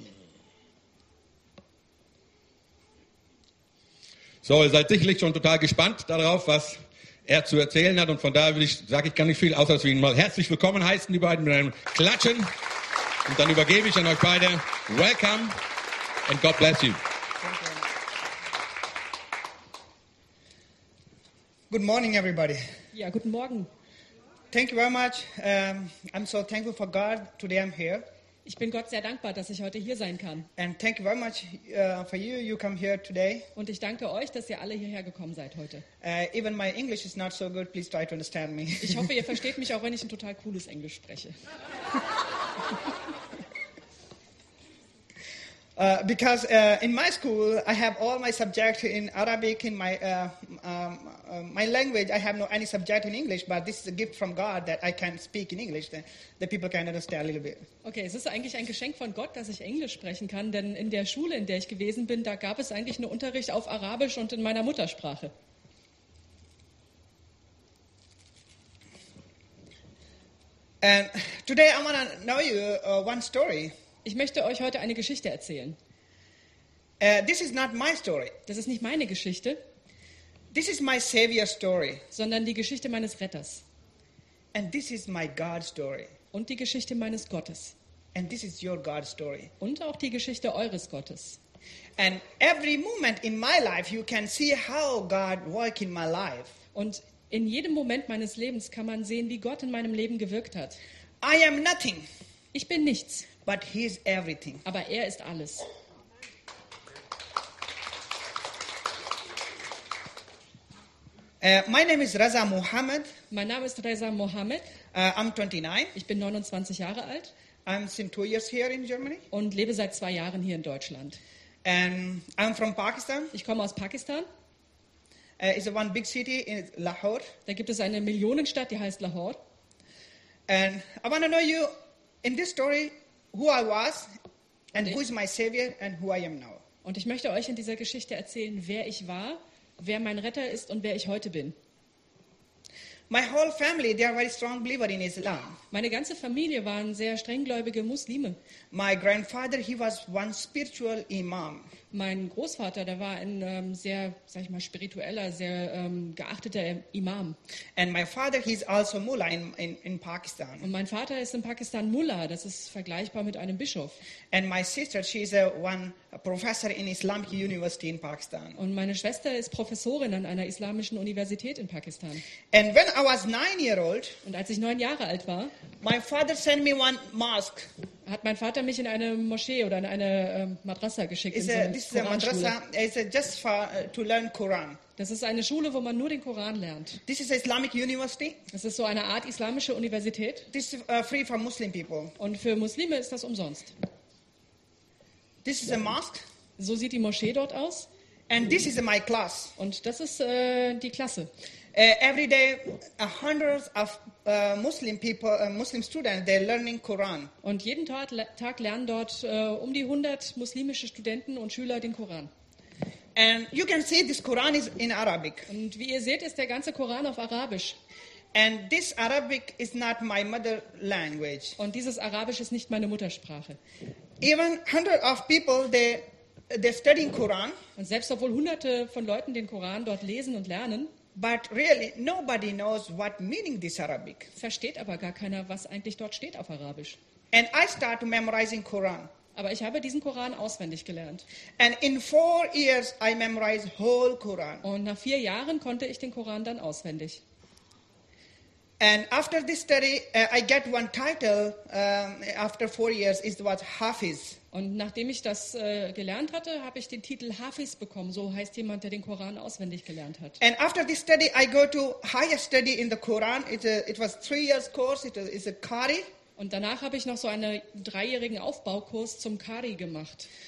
So, ihr seid sicherlich schon total gespannt darauf, was er zu erzählen hat. Und von daher will ich, sage ich gar nicht viel, außer dass wir ihn mal herzlich willkommen heißen, die beiden mit einem Klatschen. Und dann übergebe ich an euch beide. Welcome and God bless you. Good morning, everybody. Ja, guten Morgen. Thank you very much. Um, I'm so thankful for God. Today I'm here. Ich bin Gott sehr dankbar, dass ich heute hier sein kann. And thank you very much uh, for you. You come here today. Und ich danke euch, dass ihr alle hierher gekommen seid heute. Uh, even my English is not so good. Please try to understand me. Ich hoffe, ihr versteht mich, auch wenn ich ein total cooles Englisch spreche. Uh, because uh, in my school, I have all my subject in Arabic, in my, uh, um, uh, my language. I have no any subject in English, but this is a gift from God that I can speak in English, that the people can understand a little bit. Okay, es ist eigentlich ein Geschenk von Gott, dass ich Englisch sprechen kann, denn in der Schule, in der ich gewesen bin, da gab es eigentlich nur Unterricht auf Arabisch und in meiner Muttersprache. And today I want to know you uh, one story. Ich möchte euch heute eine Geschichte erzählen. Uh, this is not my story. Das ist nicht meine Geschichte, This is my Savior's story, sondern die Geschichte meines Retters and this is my God story, und die Geschichte meines Gottes and this is your God story. und auch die Geschichte eures Gottes. And every moment in my life, you can see how God work in my life. Und in jedem Moment meines Lebens kann man sehen, wie Gott in meinem Leben gewirkt hat. I am nothing, Ich bin nichts, but He is everything. aber er ist alles. Uh, my name is Raza Muhammad. Mein Name ist Reza Mohammed, Uh, I'm 29. ich bin 29 Jahre alt I'm since two years here in Germany, und lebe seit zwei Jahren hier in Deutschland. and I'm from Pakistan. Ich komme aus Pakistan, Uh, it's a one big city in Lahore. da gibt es eine Millionenstadt, die heißt Lahore. And I want to know you in this story who I was and who is my savior and who I am now. Und ich möchte euch in dieser Geschichte erzählen, wer ich war, wer mein Retter ist und wer ich heute bin. My whole family, they are very strong believer in Islam. Meine ganze Familie waren sehr strenggläubige Muslime. My grandfather, he was one spiritual imam. Mein Großvater, der war ein ähm, sehr, sag ich mal, spiritueller, sehr ähm, geachteter Imam. And my father, he's also mullah in, in, in Pakistan. Und mein Vater ist in Pakistan Mullah, das ist vergleichbar mit einem Bischof. And my sister, she's a one professor in Islamic University in Pakistan. Und meine Schwester ist Professorin an einer islamischen Universität in Pakistan. And when I was nine year old, Und als ich neun Jahre alt war, my father sent me one mosque. hat mein Vater mich in eine Moschee oder in eine ähm, Madrasa geschickt. It's in so a, eine this is a Koranschule. madrasa. It's a, just for, uh, to learn Quran. Das ist eine Schule, wo man nur den Koran lernt. This is Islamic University. Das ist so eine Art islamische Universität. This is uh, free for Muslim people. Und für Muslime ist das umsonst. This is a mosque, So sieht die Moschee dort aus. and this is my class. Und das ist äh, die Klasse. Uh, every day, uh, hundreds of uh, Muslim people, uh, Muslim students, they're learning Quran. Und jeden Tag, Tag lernen dort äh, um die 100 muslimische Studenten und Schüler den Koran. And you can see this Quran is in Arabic. Und wie ihr seht, ist der ganze Koran auf Arabisch. And this Arabic is not my mother language. Und dieses Arabisch ist nicht meine Muttersprache. Even hundred of people, they they're studying Quran, Und selbst obwohl Hunderte von Leuten den Koran dort lesen und lernen, but really nobody knows what meaning this Arabic. versteht aber gar keiner, was eigentlich dort steht auf Arabisch. And I start memorizing Quran. Aber ich habe diesen Koran auswendig gelernt. And in four years, I memorized whole Quran. Und nach vier Jahren konnte ich den Koran dann auswendig. And after this study, uh, I get one title um, after four years. It was Hafiz. Und nachdem ich das äh, gelernt hatte, habe ich den Titel Hafiz bekommen. So heißt jemand, der den Koran auswendig gelernt hat. And after this study, I go to higher study in the Quran. It, uh, it was three years course. It is a Qari. Und danach habe ich noch so einen dreijährigen Aufbaukurs zum Kari gemacht.